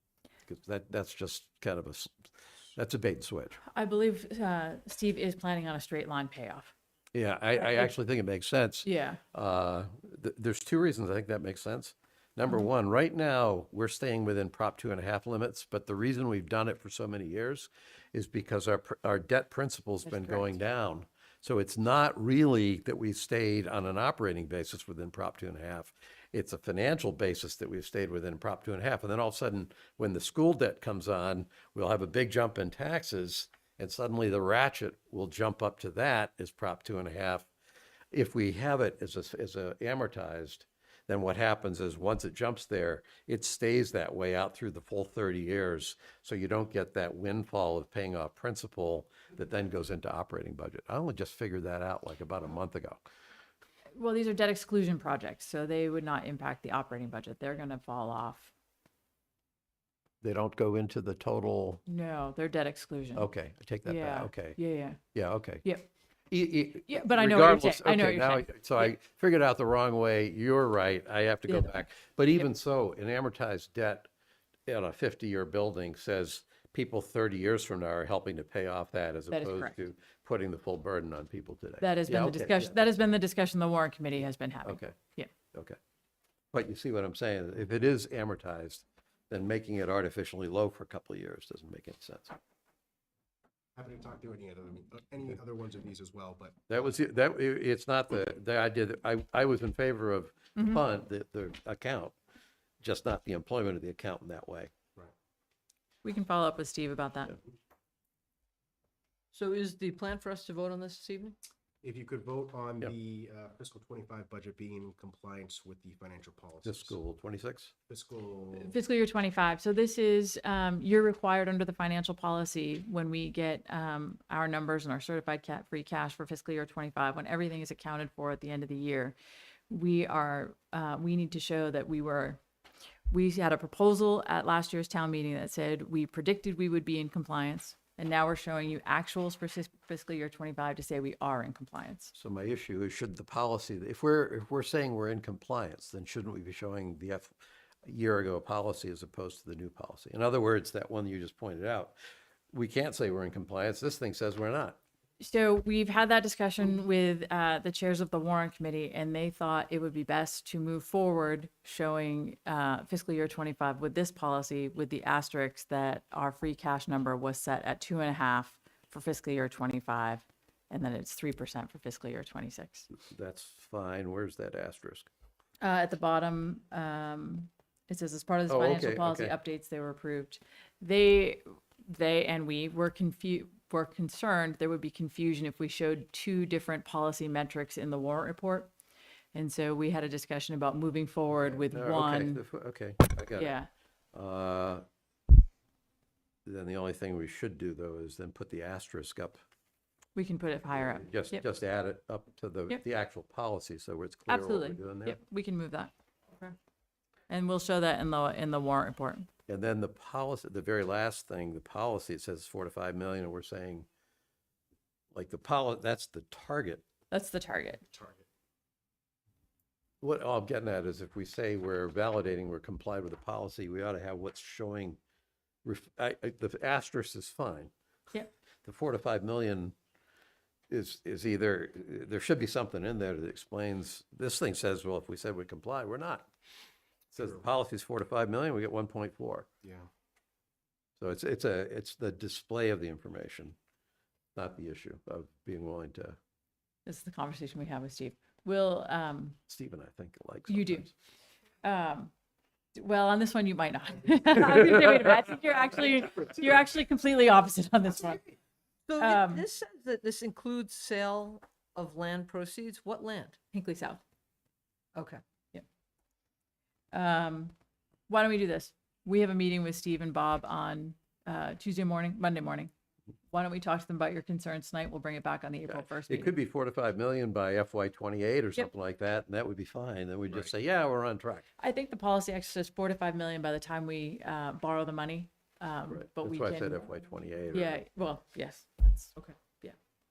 'Cause that, that's just kind of a, s- that's a bait and switch. I believe uh, Steve is planning on a straight line payoff. Yeah, I, I actually think it makes sense. Yeah. Uh, th- there's two reasons I think that makes sense. Number one, right now, we're staying within Prop two and a half limits, but the reason we've done it for so many years is because our, pr- our debt principal's been going down. So it's not really that we've stayed on an operating basis within Prop two and a half. It's a financial basis that we've stayed within Prop two and a half. And then all of a sudden, when the school debt comes on, we'll have a big jump in taxes. And suddenly the ratchet will jump up to that as Prop two and a half if we have it as a, as a amortized, then what happens is once it jumps there, it stays that way out through the full 30 years. So you don't get that windfall of paying off principal that then goes into operating budget. I only just figured that out like about a month ago. Well, these are debt exclusion projects, so they would not impact the operating budget. They're going to fall off. They don't go into the total. No, they're debt exclusion. Okay, I take that Yeah. back. Okay. Yeah, yeah, Yeah, okay. yeah. E- e- Yeah, but I know what you're regardless- saying. I know okay, what you're now saying. I- So I figured out the wrong way. You're right. I have to go back. But even so, an amortized debt on a 50-year building says people 30 years from now are helping to pay off that as That is opposed correct. to putting the full burden on people today. That has Yeah, been the okay, yeah, discussion, that has been the discussion the warrant committee has been having. Okay, Yeah. okay. But you see what I'm saying? If it is amortized, then making it artificially low for a couple of years doesn't make any sense. Happy to talk through any other, uh, any other ones of these as well, but That was, it- that, i- it's not the, the idea that, I, I was in favor of Mm-hmm. fund, the, the account, just not the employment of the account in that way. We can follow up with Steve about that. So is the plan for us to vote on this this evening? if you could vote on Yeah. the uh, fiscal twenty-five budget being in compliance with the financial policies. This school, twenty-six? Fiscal, Fiscal year 25. So this is, um, you're required under the financial policy when we get um, our numbers and our certified cat free cash for fiscal year 25, when everything is accounted for at the end of the year, we are, uh, we need to show that we were, we had a proposal at last year's town meeting that said we predicted we would be in compliance. And now we're showing you actuals for fis- fiscal year 25 to say we are in compliance. So my issue is should the policy, if we're, if we're saying we're in compliance, then shouldn't we be showing the F, year ago policy as opposed to the new policy? In other words, that one you just pointed out, we can't say we're in compliance. This thing says we're not. So we've had that discussion with uh, the chairs of the warrant committee, and they thought it would be best to move forward showing uh, fiscal year 25 with this policy, with the asterisk that our free cash number was set at two and a half for fiscal year 25, and then it's 3% for fiscal year 26. That's fine. Where's that asterisk? Uh, At the bottom, um, it says as part of this Oh, financial okay, policy okay. updates, they were approved. They, they and we were confused, were concerned there would be confusion if we showed two different policy metrics in the warrant report. And so we had a discussion about moving forward with Oh, okay, one, the f- Okay, I got it. yeah. Uh, Then the only thing we should do, though, is then put the asterisk up, We can put it higher up. just, Yep, just add it up to the, Yep. the actual policy, so it's clear what we're Absolutely. doing there. Yep, we can move that. And we'll show that in the, in the warrant report. And then the policy, the very last thing, the policy, it says four to five million, and we're saying, like, the policy, that's the target. That's the target. What all I'm getting at is if we say we're validating, we're complied with the policy, we ought to have what's showing, ref- I, I- the asterisk is fine. Yep. the four to five million is, is either, there should be something in there that explains, this thing says, well, if we said we comply, we're not. It Says the policy's four to five million, we get one point four. yeah. So it's, it's a, it's the display of the information, not the issue of being willing to, This is the conversation we have with Steve. We'll, um, Stephen, I think, likes. You do. sometimes. Um, d- well, on this one, you might not. I was gonna say, wait a minute, I think you're actually, you're actually completely opposite on this one. So Um, thi- this says that this includes sale of land proceeds. What land? Hinkley South. Okay. Um, why don't we do this? We have a meeting with Steve and Bob on, uh, Tuesday morning, Monday morning. Why don't we talk to them about your concerns tonight? We'll bring it back on the April first It could be meeting. four to five million by FY twenty-eight or something like that, and that would be fine. Then we'd just say, yeah, we're on track. I think the policy actually says four to five million by the time we, uh, borrow the money. Um, but That's we why I said can, FY twenty-eight. or- yeah, well, yes. Okay. Yeah.